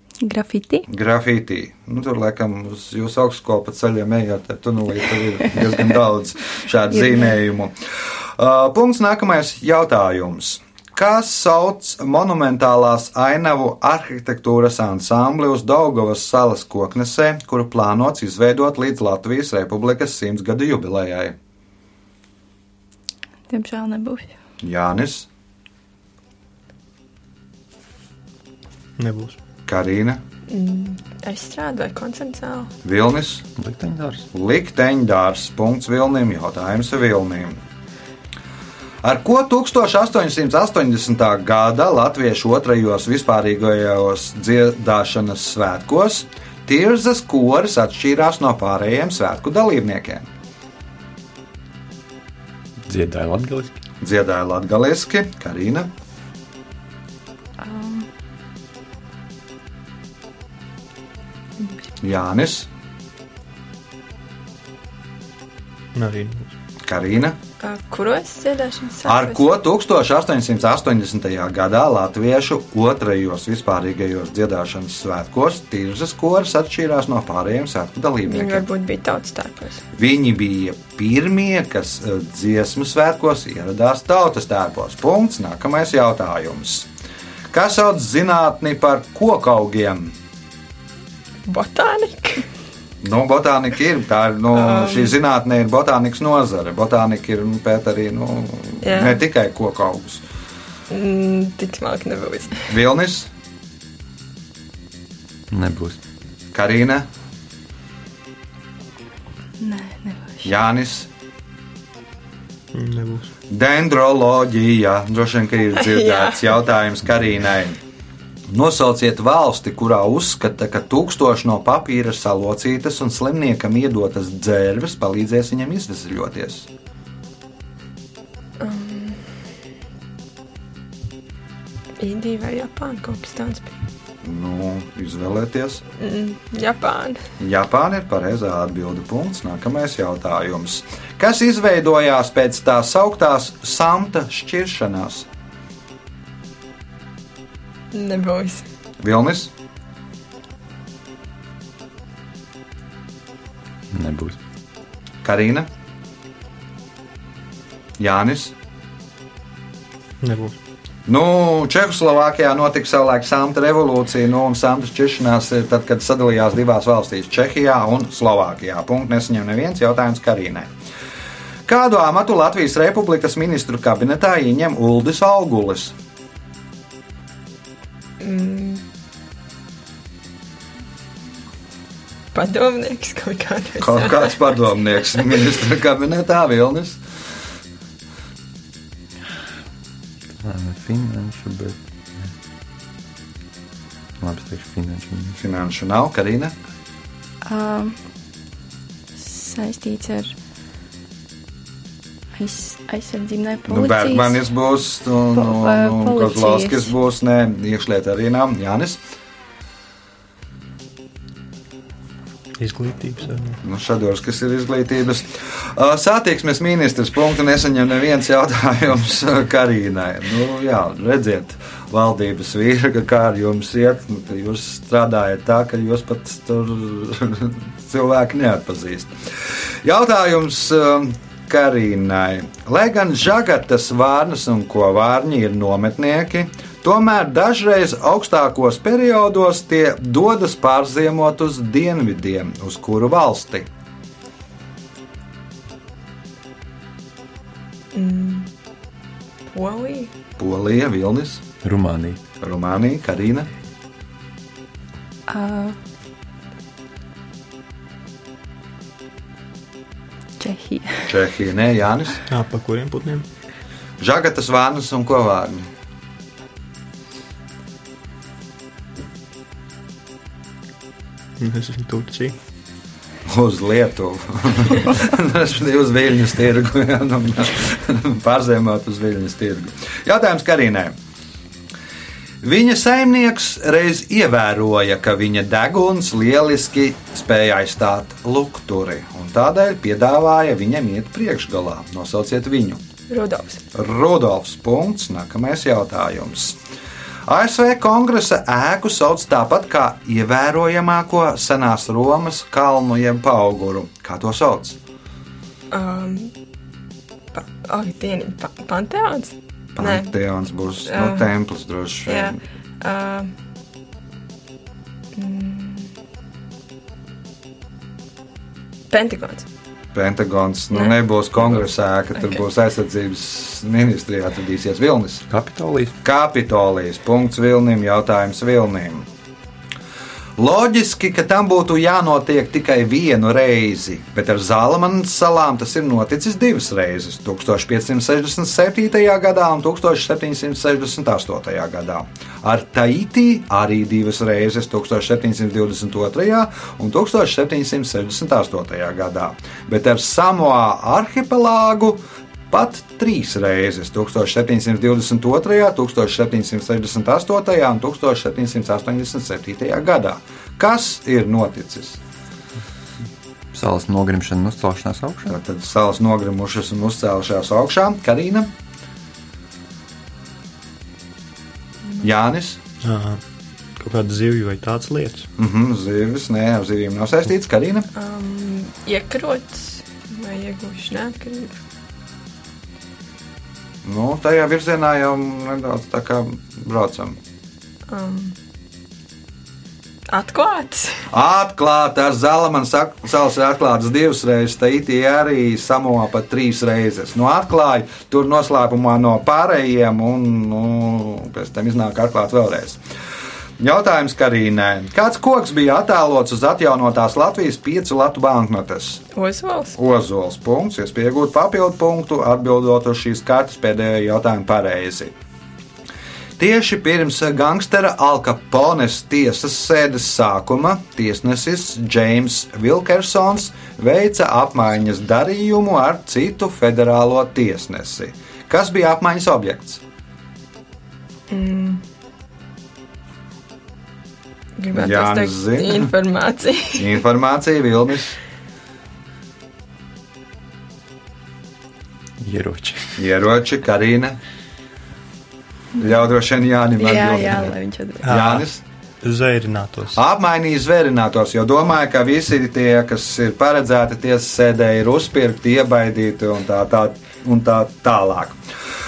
Grafiti. Grafitī. Nu, tur, laikam, uz jūsu augstskolu pa ceļiem ejot, tad tunelī tur ir diezgan daudz šādu zīmējumu. Uh, punkts nākamais jautājums. Kā sauc monumentālās ainavu arhitektūras ansambli uz Daugavas salas koknesē, kuru plānots izveidot līdz Latvijas Republikas simtsgadu jubilejai? Diemžēl nebūs. Jānis, Nebūs. Karina, Es strādāju koncerta zālē. Vilnis, Likteņdārs. Likteņdārs. Punkts Vilnim. Jautājums Vilnim. Ar ko 1880. gada latviešu otrajos vispārīgajos dziedāšanas svētkos Tirzas koris atšķīrās no pārējiem svētku dalībniekiem? Dziedāja latgaliski. Dziedāja latgaliski, Karina, Um, Jānis, Arī nebūs. Karina. Kuros dziedāšanas Ar svētkos? ko 1880. gadā latviešu otrajos vispārīgajos dziedāšanas svētkos Tirzas koris atšķīrās no pārējiem svētku Viņi dalībniekiem? varbūt bija tautas tērpos. Viņi bija pirmie, kas eh, dziesmu svētkos ieradās tautas tērpos. Punkts. Nākamais jautājums. Kas sauc zinātni par kokaugiem? Botānika. Nu, botānika ir tā, ir, nu, Um. šī zinātnē ir botānikas nozare. Botānika ir nu, pēt arī nu, Jā. ne tikai kokaugus. Mm, Tik smalki nebūs. Vilnis, Nebūs. Karina, nē, nebūs. Jānis. Nebūs. Dendroloģija. Droši vien, ka ir dzirdēts jautājums Karīnai. Nosauciet valsti, kurā uzskata, ka tūkstoši no papīra salocītas un slimniekam iedotas dzērves palīdzēs viņam izvesaļoties. Indija vai Japāna kaut kas tāds bija. Nu, izvēlēties. Mm, Japāna. Japāna ir pareizā atbilde. Punkts. Nākamais jautājums. Kas izveidojās pēc tā sauktās samta šķiršanās? Nebūs. Vilnis, Nebūs. Karina, Jānis. Nebūs. Nu, Čehoslovākijā notika savulaik samta revolūcija, nu, un samta šķiršanās ir tad, kad sadalījās divās valstīs - Čehijā un Slovākijā. Punkts nesaņem neviens jautājums Karīnai. Kādu amatu Latvijas Republikas ministru kabinetā ieņem Uldis Augulis? Padomnieks kaut kādā Kaut kāds padomnieks ministra kabinetā Vilnis. Finanšu, bet. Labi, es teikšu finanšu. Finanšu nav, Karina. Um, saistīts ar aiz, aizsardzību, Nu. Bergmanis būs, un, un, un policijas? Kozlovskis būs, nē, iekšliet arī nav, Jānis. Izglītības. Nu, Šadors, kas ir izglītības. Uh, Sātīksmes ministrs punktu nesaņem neviens jautājums uh, Karīnai. Nu, jā, redziet, valdības vīra, kā ar jums iet, nu, jūs strādājat tā, ka jūs pat tur cilvēki neatpazīst. Jautājums um, Karīnai. Lai gan žagatas vārnas un ko vārņi ir nometnieki, tomēr dažreiz augstākos periodos tie dodas pārziemot uz dienvidiem, uz kuru valsti. Polija. Polija, Vilnis, Rumānija. Rumānija, Karina. Uh, Čehija. Čehija, nē, Jānis. Jā, pa kuriem putniem? Žagatas vārnas un ko vārni. Es esmu Turcija. Uz Lietuvu. Uz Viļņas tirgu. nu, Pārzēmot uz Viļņas tirgu. Jautājums Karīnai. Viņa saimnieks reiz ievēroja, ka viņa deguns lieliski spēja aizstāt lukturi, un tādēļ piedāvāja viņam iet priekšgalā. Nosauciet viņu. Rudolfs. Rudolfs. Punkts. Nākamais jautājums. ASV kongresa ēku sauc tāpat kā ievērojamāko senās Romas kalnu jeb auguru. Kā to sauc? Um, pa, oh, dieni, pa, Panteons? Nē. Panteons būs Jā. no templis droši Jā. vien. Uh, mm, Pentagons. Pentagons nu, Nē. nebūs kongresa ēka, tur Ok. būs aizsardzības ministrijā, atradīsies Vilnis. Kapitolijas. Kapitolijas punkts Vilnim, jautājums Vilnim. Loģiski, ka tam būtu jānotiek tikai vienu reizi, bet ar Zālamanas salām tas ir noticis divas reizes - 1567. gadā un 1768. gadā. Ar Taiti arī divas reizes - 1722. un 1768. gadā, bet ar Samoā arhipelāgu pat trīs reizes - 1722., 1768. un 1787. gadā. Kas ir noticis? Salas nogrimšana un uzcelšanās augšā. Tad salas nogrimušas un uzcēlušās augšā. Karina, Jānis, Ā, Kaut kāda zivju vai tādas lietas. mm -hmm, zivis, nē, ar zivīm nav saistīts. Karina, Um, iekarots vai iegūši neatkarību. Nu, tajā virzienā jau nedaudz tā kā braucam. Um, atklāts. Atklāta ar Zalamanas salas ir atklātas divas reizes, Taitī arī samoā pat trīs reizes. Nu, atklāja tur noslēpumā no pārējiem, un nu, pēc tam iznāk atklāt vēlreiz. Jautājums Karīnai. Kāds koks bija attēlots uz atjaunotās Latvijas piecu latu banknotes? Ozols. Ozols punkts, iespēja iegūt papildu punktu, atbildot uz šīs kartes pēdējo jautājumu pareizi. Tieši pirms gangstera Alkapones tiesas sēdes sākuma tiesnesis Džeims Vilkersons veica apmaiņas darījumu ar citu federālo tiesnesi. Kas bija apmaiņas objekts? Mm. Gribētu Jānis teikt zina. informāciju. Informācija Vilnis. Ieroči. Ieroči, Karina. Ļauj droši vien Jānim Jā, atbildēt. jā, lai viņš atbild. Jā. Jānis. Zērinātos. Apmainīja zvērinātos, jo domāju, ka visi tie, kas ir paredzēti tiesas sēdē, ir uzpirkti, iebaidīti un tā, tā, un tā tālāk.